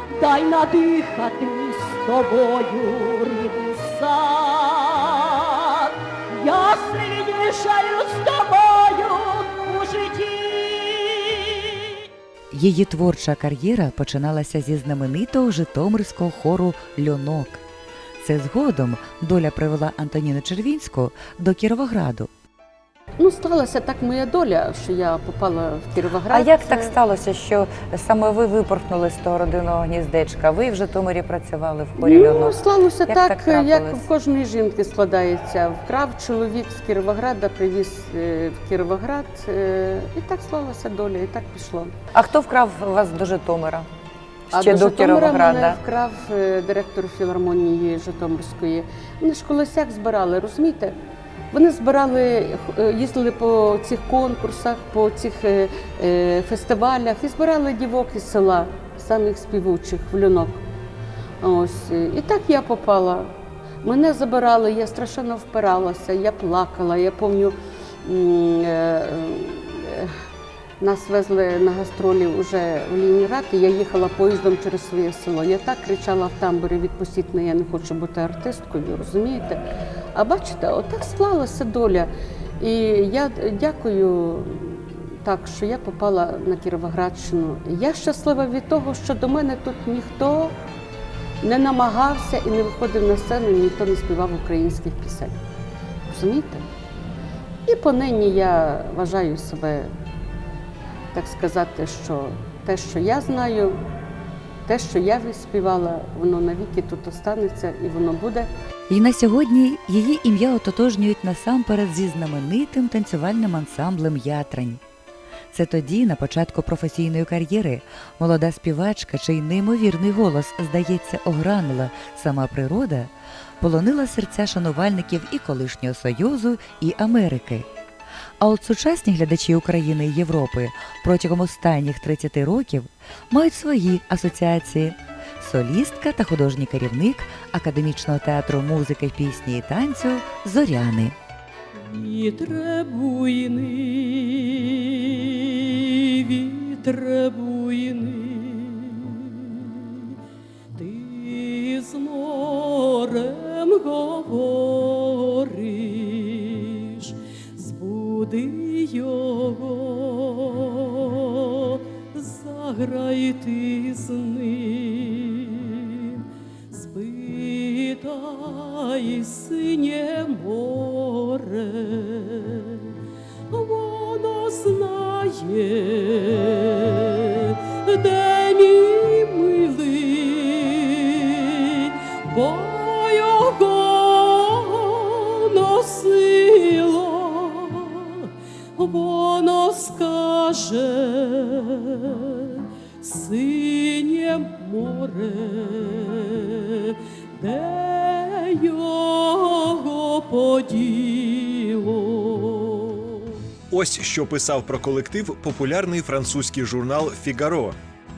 дай надихати з тобою рідний сад, я сильнішаю з тобою у житті. Її творча кар'єра починалася зі знаменитого житомирського хору Льонок. Це згодом доля привела Антоніну Червінську до Кіровограду. Ну, сталася так моя доля, що я попала в Кіровоград. А як так сталося, що саме ви випорхнули з того родинного гніздечка? Ви в Житомирі працювали в хорі Ну, склалося Як так, так як в кожної жінки складається. Вкрав чоловік з Кіровограда, привіз е, в Кіровоград, е, і так склалася доля, і так пішло. А хто вкрав вас до Житомира? А ще до Кіровограда. мене вкрав е, директор філармонії Житомирської. Вони ж колосяк збирали, розумієте? Вони збирали, е, їздили по цих конкурсах, по цих е, е, фестивалях і збирали дівок із села, самих співучих в люнок. Ось. І так я попала. Мене забирали, я страшенно впиралася, я плакала. Я пам'ятаю, нас везли на гастролі вже в Лінінград, і я їхала поїздом через своє село. Я так кричала в тамбурі, відпустіть мене, я не хочу бути артисткою, розумієте? А бачите, отак склалася доля. І я дякую так, що я попала на Кіровоградщину. Я щаслива від того, що до мене тут ніхто не намагався і не виходив на сцену, і ніхто не співав українських пісень. Розумієте? І понині я вважаю себе, так сказати, що те, що я знаю, те, що я відспівала, воно навіки тут останеться і воно буде. І на сьогодні її ім'я ототожнюють насамперед зі знаменитим танцювальним ансамблем Ятрань. Це тоді, на початку професійної кар'єри, молода співачка, чий неймовірний голос, здається, огранула сама природа, полонила серця шанувальників і колишнього Союзу, і Америки. А от сучасні глядачі України і Європи протягом останніх 30 років мають свої асоціації. Солістка та художній керівник академічного театру музики, пісні і танцю Зоряни. Вітре буйний, вітре буйний, ти з морем говориш, збуди його, заграй ти з ним, спитай синє море, воно знає, де мій милий, бо його носило, воно скаже синє море, Ось що писав про колектив популярний французький журнал Фігаро.